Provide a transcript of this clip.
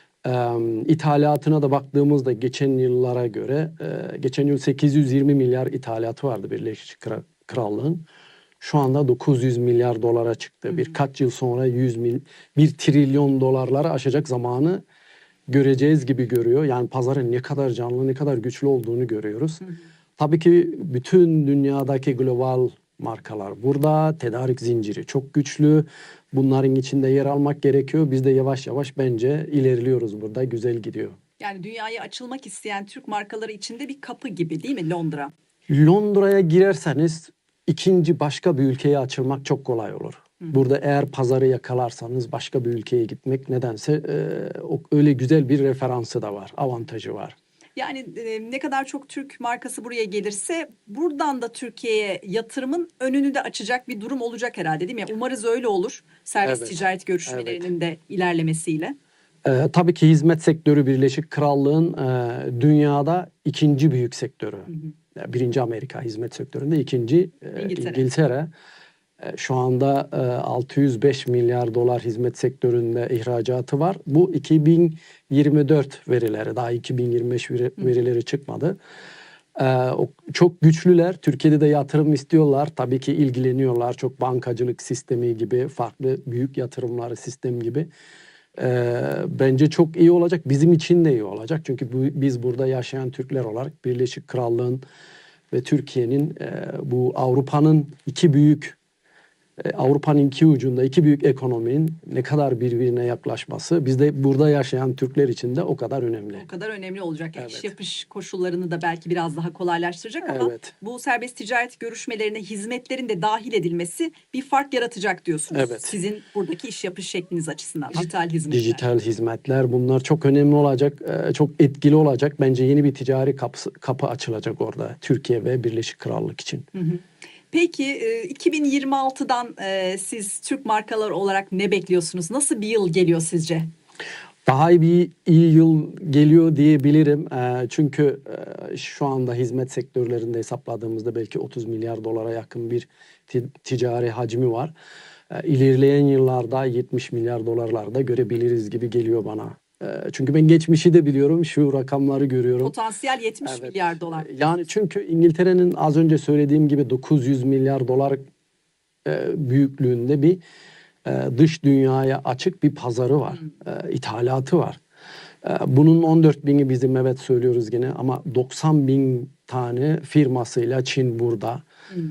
e, ithalatına da baktığımızda geçen yıllara göre e, geçen yıl 820 milyar ithalatı vardı Birleşik Kra- Krallığın. Şu anda 900 milyar dolara çıktı. Birkaç yıl sonra 100 mil, 1 trilyon dolarları aşacak zamanı göreceğiz gibi görüyor. Yani pazarın ne kadar canlı, ne kadar güçlü olduğunu görüyoruz. Tabii ki bütün dünyadaki global markalar burada. Tedarik zinciri çok güçlü. Bunların içinde yer almak gerekiyor. Biz de yavaş yavaş bence ilerliyoruz burada. Güzel gidiyor. Yani dünyaya açılmak isteyen Türk markaları içinde bir kapı gibi değil mi Londra? Londra'ya girerseniz ikinci başka bir ülkeye açılmak çok kolay olur. Burada eğer pazarı yakalarsanız başka bir ülkeye gitmek nedense e, öyle güzel bir referansı da var, avantajı var. Yani e, ne kadar çok Türk markası buraya gelirse buradan da Türkiye'ye yatırımın önünü de açacak bir durum olacak herhalde değil mi? Umarız öyle olur. Servis Evet. ticaret görüşmelerinin de ilerlemesiyle. Ee, tabii ki hizmet sektörü Birleşik Krallığın e, dünyada ikinci büyük sektörü. Ya Birinci Amerika hizmet sektöründe ikinci e, İngiltere. İngiltere. E, şu anda e, 605 milyar dolar hizmet sektöründe ihracatı var. Bu 2024 verileri daha 2025 veri- verileri çıkmadı. E, o- çok güçlüler. Türkiye'de de yatırım istiyorlar. Tabii ki ilgileniyorlar. Çok bankacılık sistemi gibi, farklı büyük yatırımları sistem gibi. Ee, bence çok iyi olacak. Bizim için de iyi olacak. Çünkü biz burada yaşayan Türkler olarak Birleşik Krallığın ve Türkiye'nin e, bu Avrupa'nın iki büyük e, Avrupa'nın iki ucunda iki büyük ekonominin ne kadar birbirine yaklaşması bizde burada yaşayan Türkler için de o kadar önemli. O kadar önemli olacak. Evet. iş yapış koşullarını da belki biraz daha kolaylaştıracak ama Evet. bu serbest ticaret görüşmelerine hizmetlerin de dahil edilmesi bir fark yaratacak diyorsunuz. Evet. Sizin buradaki iş yapış şekliniz açısından. Dijital hizmetler. Dijital hizmetler bunlar çok önemli olacak, e, çok etkili olacak. Bence yeni bir ticari kapısı, kapı açılacak orada Türkiye ve Birleşik Krallık için. Peki e, 2026'dan e, siz Türk markalar olarak ne bekliyorsunuz? Nasıl bir yıl geliyor sizce? Daha iyi bir iyi yıl geliyor diyebilirim. Eee, çünkü şu anda hizmet sektörlerinde hesapladığımızda belki 30 milyar dolara yakın bir ti- ticari hacmi var. İlerleyen yıllarda 70 milyar dolarlarda görebiliriz gibi geliyor bana. Eee, çünkü ben geçmişi de biliyorum, şu rakamları görüyorum. Potansiyel 70 Evet. milyar dolar. Yani çünkü İngiltere'nin az önce söylediğim gibi 900 milyar dolar e, büyüklüğünde bir e, dış dünyaya açık bir pazarı var. E, ithalatı var. Bunun 14 bini bizim evet söylüyoruz gene ama 90 bin tane firmasıyla Çin burada